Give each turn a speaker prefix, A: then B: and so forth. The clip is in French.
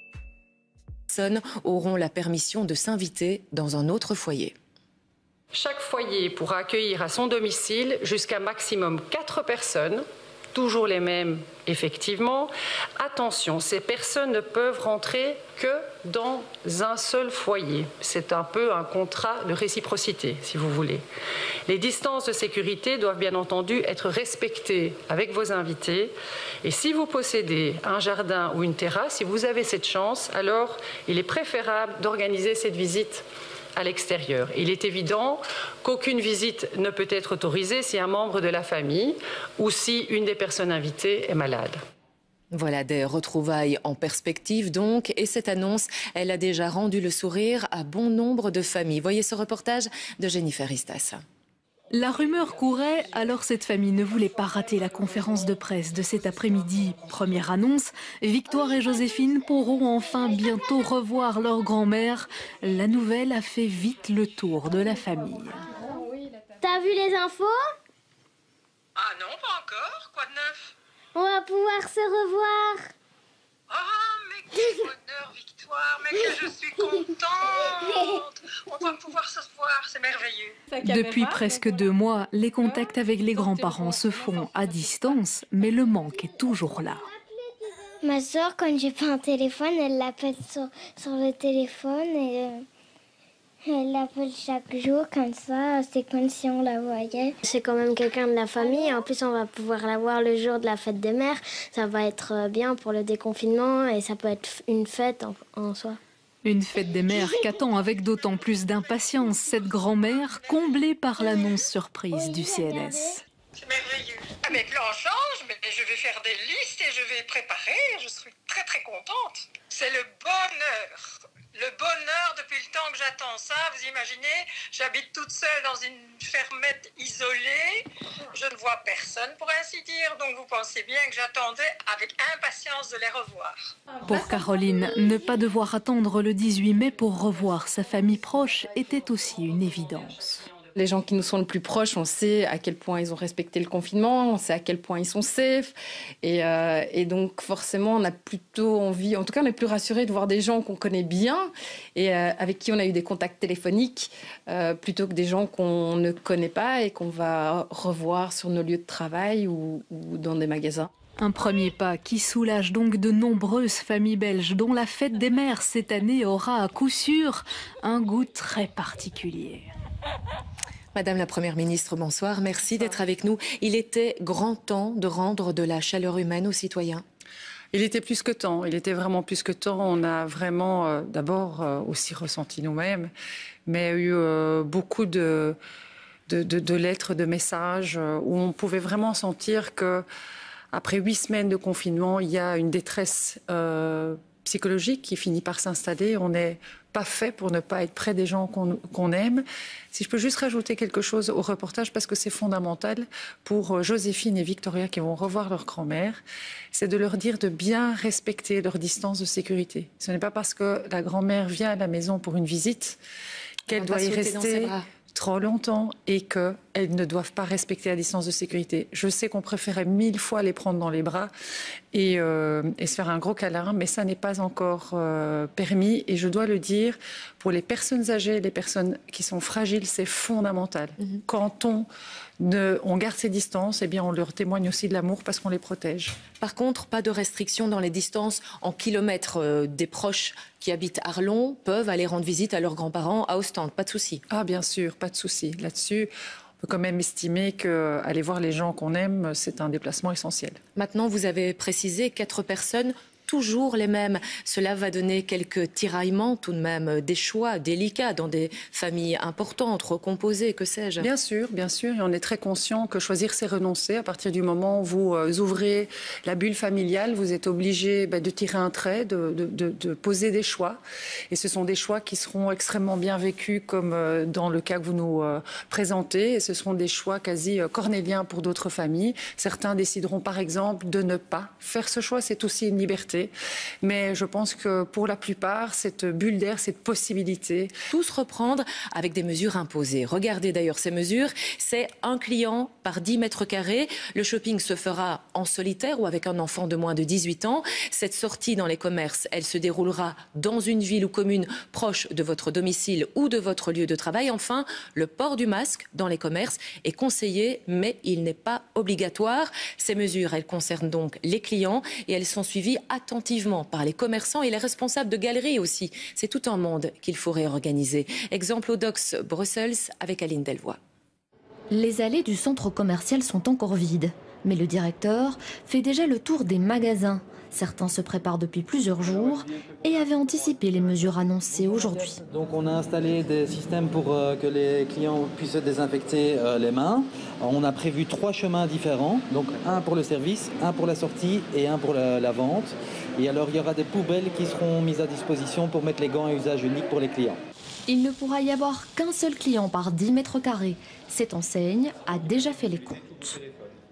A: auront la permission de s'inviter dans un autre foyer.
B: Chaque foyer pourra accueillir à son domicile jusqu'à maximum 4 personnes, toujours les mêmes effectivement. Attention, ces personnes ne peuvent rentrer que dans un seul foyer. C'est un peu un contrat de réciprocité, si vous voulez. Les distances de sécurité doivent bien entendu être respectées avec vos invités. Et si vous possédez un jardin ou une terrasse, si vous avez cette chance, alors il est préférable d'organiser cette visite à l'extérieur. Il est évident qu'aucune visite ne peut être autorisée si un membre de la famille ou si une des personnes invitées est malade.
A: Voilà des retrouvailles en perspective donc, et cette annonce, elle a déjà rendu le sourire à bon nombre de familles. Voyez ce reportage de Jennifer Istas.
C: La rumeur courait, alors cette famille ne voulait pas rater la conférence de presse de cet après-midi. Première annonce, Victoire et Joséphine pourront enfin bientôt revoir leur grand-mère. La nouvelle a fait vite le tour de la famille.
D: T'as vu les infos?
E: Ah non, pas encore. Quoi de neuf?
D: On va pouvoir se revoir.
E: Oh, mais quel bonheur, Victoire, mais que je suis contente. On va pouvoir se revoir, c'est merveilleux.
C: Depuis presque deux mois, les contacts avec les grands-parents se font à distance, mais le manque est toujours là.
D: Ma soeur, quand j'ai pas un téléphone, elle l'appelle sur, sur le téléphone et euh, elle l'appelle chaque jour comme ça. C'est comme si on la voyait. C'est quand même quelqu'un de la famille. En plus, on va pouvoir la voir le jour de la fête des mères. Ça va être euh, bien pour le déconfinement et ça peut être une fête en, en soi.
C: Une fête des mères qu'attend avec d'autant plus d'impatience cette grand-mère comblée par l'annonce surprise du CNS.
E: C'est merveilleux. Ah, mais plan change, mais je vais faire des listes et je vais préparer. Je suis très très contente. C'est le bonheur. Le bonheur depuis le temps que j'attends ça. Vous imaginez, j'habite toute seule dans une fermette isolée. Je ne vois personne pour ainsi dire. Donc vous pensez bien que j'attendais avec impatience de les revoir.
C: Pour Caroline, ne pas devoir attendre le 18 mai pour revoir sa famille proche était aussi une évidence.
F: Les gens qui nous sont le plus proches, on sait à quel point ils ont respecté le confinement, on sait à quel point ils sont safe. Et, euh, donc, forcément, on a plutôt envie, en tout cas, on est plus rassuré de voir des gens qu'on connaît bien et euh, avec qui on a eu des contacts téléphoniques, euh, plutôt que des gens qu'on ne connaît pas et qu'on va revoir sur nos lieux de travail ou dans des magasins.
C: Un premier pas qui soulage donc de nombreuses familles belges dont la fête des mères cette année aura à coup sûr un goût très particulier.
A: Madame la Première ministre, bonsoir. Merci d'être avec nous. Il était grand temps de rendre de la chaleur humaine aux citoyens.
B: Il était plus que temps, il était vraiment plus que temps. On a vraiment euh, d'abord euh, aussi ressenti nous-mêmes, mais eu euh, beaucoup de, de, lettres, de messages où on pouvait vraiment sentir que après huit semaines de confinement, il y a une détresse psychologique qui finit par s'installer. On n'est pas fait pour ne pas être près des gens qu'on qu aime. Si je peux juste rajouter quelque chose au reportage, parce que c'est fondamental pour Joséphine et Victoria qui vont revoir leur grand-mère, c'est de leur dire de bien respecter leur distance de sécurité. Ce n'est pas parce que la grand-mère vient à la maison pour une visite qu'elle doit y rester trop longtemps et qu'elles ne doivent pas respecter la distance de sécurité. Je sais qu'on préférait mille fois les prendre dans les bras et, euh, et se faire un gros câlin, mais ça n'est pas encore euh, permis. Et je dois le dire, pour les personnes âgées, les personnes qui sont fragiles, c'est fondamental. Mm -hmm. Quand on, ne, on garde ces distances, eh bien, on leur témoigne aussi de l'amour parce qu'on les protège.
A: Par contre, pas de restriction dans les distances en kilomètres euh, des proches qui habitent Arlon peuvent aller rendre visite à leurs grands-parents à Ostende. Pas de souci.
B: Ah, bien sûr, pas de souci. Là-dessus, peut quand même estimer qu'aller voir les gens qu'on aime, c'est un déplacement essentiel.
A: Maintenant, vous avez précisé quatre personnes toujours les mêmes. Cela va donner quelques tiraillements tout de même, des choix délicats dans des familles importantes, recomposées, que sais-je.
B: Bien sûr, bien sûr, et on est très conscient que choisir c'est renoncer. À partir du moment où vous euh, ouvrez la bulle familiale, vous êtes obligé bah, de tirer un trait, de, de, poser des choix. Et ce sont des choix qui seront extrêmement bien vécus, comme euh, dans le cas que vous nous euh, présentez. Et ce seront des choix quasi cornéliens pour d'autres familles. Certains décideront par exemple de ne pas faire ce choix. C'est aussi une liberté. Mais je pense que pour la plupart, cette bulle d'air, cette possibilité.
A: Tous reprendre avec des mesures imposées. Regardez d'ailleurs ces mesures. C'est un client par 10 mètres carrés. Le shopping se fera en solitaire ou avec un enfant de moins de 18 ans. Cette sortie dans les commerces, elle se déroulera dans une ville ou commune proche de votre domicile ou de votre lieu de travail. Enfin, le port du masque dans les commerces est conseillé, mais il n'est pas obligatoire. Ces mesures, elles concernent donc les clients et elles sont suivies attentivement par les commerçants et les responsables de galeries aussi. C'est tout un monde qu'il faut réorganiser. Exemple au Docs Brussels avec Aline Delvoye.
G: Les allées du centre commercial sont encore vides, mais le directeur fait déjà le tour des magasins. Certains se préparent depuis plusieurs jours et avaient anticipé les mesures annoncées aujourd'hui.
H: Donc on a installé des systèmes pour euh, que les clients puissent désinfecter euh, les mains. On a prévu trois chemins différents, donc un pour le service, un pour la sortie et un pour la, la vente. Et alors il y aura des poubelles qui seront mises à disposition pour mettre les gants à usage unique pour les clients.
G: Il ne pourra y avoir qu'un seul client par 10 mètres carrés. Cette enseigne a déjà fait les comptes.